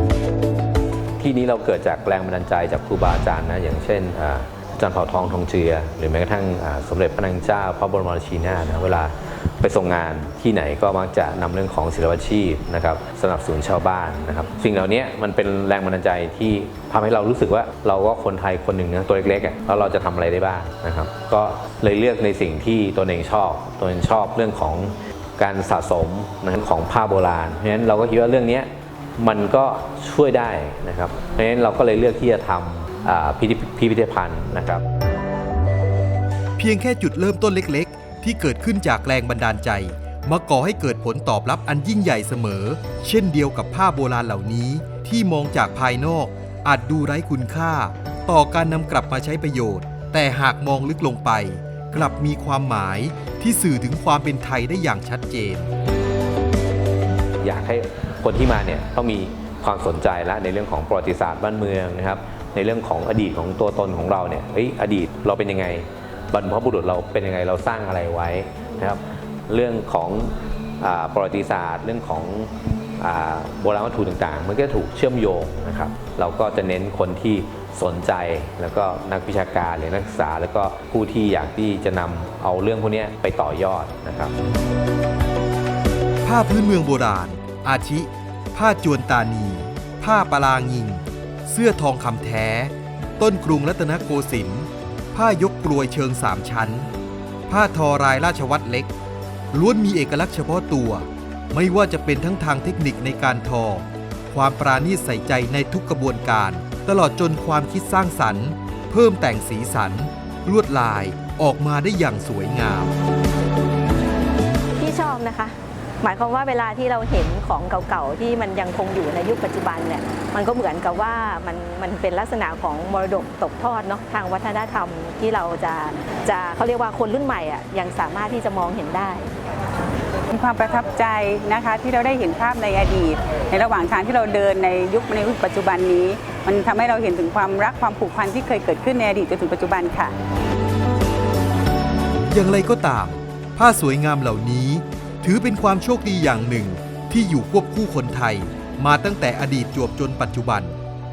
ที่นี้เราเกิดจากแรงบันดาลใจจากครูบาอาจารย์นะอย่างเช่นอาจารย์เผ่าทองทองเจือ หรือแม้กระทั่งสมเด็จพระนางเจ้าพระบรมราชินีนาถนะเวลาไปส่งงานที่ไหนก็มักจะนำเรื่องของศิลปาชีพนะครับสนับสนุนชาวบ้านนะครับสิ่งเหล่านี้มันเป็นแรงบันดาลใจที่ทำให้เรารู้สึกว่าเราก็คนไทยคนหนึ่งนะตัวเล็กๆอะแล้วเราจะทำอะไรได้บ้างนะครับ ก็เลยเลือกในสิ่งที่ตัวเองชอบตัวเองชอบเรื่องของการสะสมนะของผ้าโบราณเพราะฉะนั้นเราก็คิดว่าเรื่องนี้ มันก็ช่วยได้นะครับเพราะฉะนั้นเราก็เลยเลือกที่จะทำอ่าพิพิธพิพิธภัณฑ์นะครับ เพียงแค่จุดเริ่มต้นเล็กๆ ที่เกิดขึ้นจากแรงบันดาลใจมาก่อให้เกิดผลตอบรับอันยิ่งใหญ่เสมอ เช่นเดียวกับผ้าโบราณเหล่านี้ ที่มองจากภายนอก อาจดูไร้คุณค่า ต่อการนำกลับมาใช้ประโยชน์ แต่หากมองลึกลงไป กลับมีความหมายที่สื่อถึงความเป็นไทยได้อย่างชัดเจน อยากให้ คนที่มาเนี่ยต้องมีความสนใจและในเรื่องของประวัติศาสตร์บ้านเมืองนะครับในเรื่องของอดีตของตัวตนของเราเนี่ยเฮ้ยอดีตเราเป็นยังไงบรรพบุรุษเราเป็นยังไงเราสร้างอะไรไว้นะครับเรื่องของอประวัติศาสตร์ เรื่องของโบราณวัตถุต่างๆ มันก็ถูกเชื่อมโยงนะครับเราก็จะเน้นคนที่สนใจแล้วก็นักวิชาการหรือนักศึกษา แล้วก็ผู้ที่อยากที่จะนำเอาเรื่องพวกนี้ไปต่อยอดนะครับ ผ้าพื้นเมืองโบราณ อาทิ ผ้าจวนตานี ผ้าปลางิง เสื้อทองคำแท้ ต้นกรุงรัตนโกสินทร์ผ้ายกกลวยเชิงสามชั้น ผ้าทอรายราชวัตรเล็ก ล้วนมีเอกลักษณ์เฉพาะตัว ไม่ว่าจะเป็นทั้งทางเทคนิคในการทอ ความปราณีตใส่ใจในทุกกระบวนการ ตลอดจนความคิดสร้างสรรค์ เพิ่มแต่งสีสัน ลวดลายออกมาได้อย่างสวยงามที่ชอบนะคะ หมายความว่าเวลาที่เราเห็นของเก่าๆที่มันยังคงอยู่ในยุคปัจจุบันเนี่ยมันก็เหมือนกับว่ามันมันเป็นลักษณะของมรดกตกทอดเนาะทางวัฒนธรรมที่เราจะจะเขาเรียกว่าคนรุ่นใหม่อะยังสามารถที่จะมองเห็นได้มีความประทับใจนะคะที่เราได้เห็นภาพในอดีต ในระหว่างทางที่เราเดินในยุคในยุคปัจจุบันนี้ มันทำให้เราเห็นถึงความรักความผูกพันที่เคยเกิดขึ้นในอดีตจนถึงปัจจุบันค่ะ อย่างไรก็ตาม ผ้าสวยงามเหล่านี้ ถือเป็นความโชคดีอย่างหนึ่ง ที่อยู่ควบคู่คนไทย มาตั้งแต่อดีตจวบจนปัจจุบัน